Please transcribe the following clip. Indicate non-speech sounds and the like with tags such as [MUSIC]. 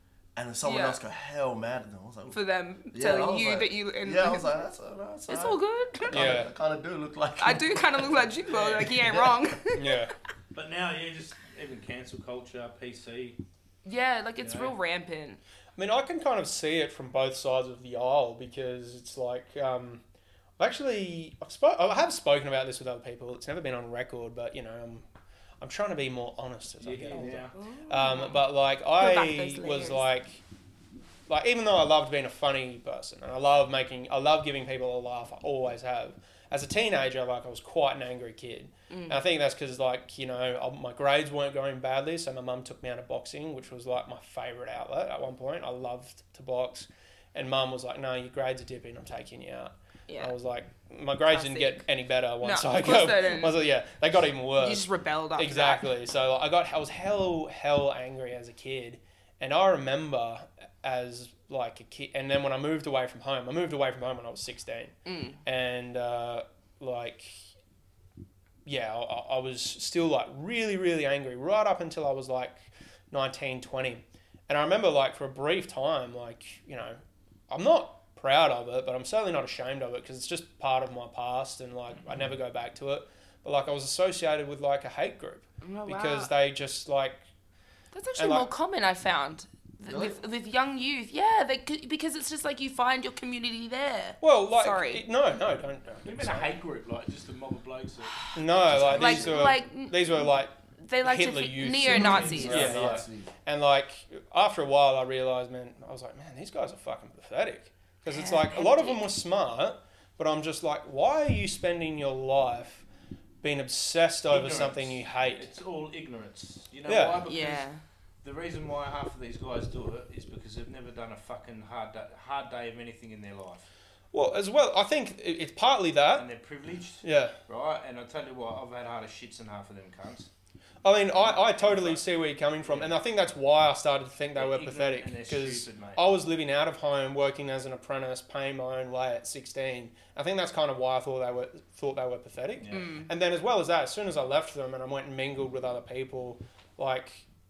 and then someone Yeah. else got hell mad at them. I was like, For them Yeah, I telling was you like- that you and "Yeah," I was like, "That's, all right, that's it's all, all right. [LAUGHS] good. I kinda- Yeah. I kind of do look like I do kind of look like Jigbo. Like he ain't [LAUGHS] wrong. Yeah. But now, yeah, just even cancel culture, PC. Yeah, like it's Yeah. real rampant. I mean, I can kind of see it from both sides of the aisle because it's like, um, I've actually, I've spo- I have spoken about this with other people. It's never been on record, but you know, I'm, I'm trying to be more honest as I get Yeah, older. yeah. Oh. Um, but like back those I layers. was like, like even though I loved being a funny person and I love making, I love giving people a laugh. I always have. As a teenager, like I was quite an angry kid, Mm. and I think that's because like you know I, my grades weren't going badly, so my mum took me out of boxing, which was like my favorite outlet at one point. I loved to box, and mum was like, "No, your grades are dipping. I'm taking you out." Yeah. I was like, my grades didn't get Classic. any better once No, I of course go. they [LAUGHS] didn't. once I- yeah, they got even worse. You just rebelled after that. Exactly. So like, I got I was hell hell angry as a kid, and I remember as like a kid, and then when I moved away from home, I moved away from home when I was sixteen, Mm. and uh, like yeah, I- I, I was still like really really angry right up until I was like 19, 20. and I remember like for a brief time, like you know, I'm not proud of it, but I'm certainly not ashamed of it because it's just part of my past, and like I never go back to it. But like I was associated with like a hate group Oh, because wow. they just like That's actually And, like- more common, I found. th- Really? With, with young youth, yeah, they, c- because it's just like you find your community there. well like Sorry. it- no no don't, don't What do you get mean a excited. hate group? Like, just a mob of blokes that no like, Like- these were like- these were like They like Hitler to Youth. think [LAUGHS] neo Nazis. Yeah, yeah. Nazi. and like after a while I realized man I was like man these guys are fucking pathetic because it's Yeah, like a lot of hectic. them were smart but I'm just like why are you spending your life being obsessed over Ignorance. something you hate It's all ignorance. You know Yeah. why? Because Yeah. the reason why half of these guys do it is because they've never done a fucking hard day, hard day of anything in their life, well as well I think it- it's partly that and they're privileged, yeah right? And I tell you what, I've had harder shits than half of them cunts. I mean, I, I totally see where you're coming from, and I think that's why I started to think they They're were ignorant pathetic and they're because stupid, mate. I was living out of home, working as an apprentice, paying my own way at 16. I think that's kind of why I thought they were thought they were pathetic. Yeah. Mm. And then as well as that, as soon as I left them and I went and mingled with other people, like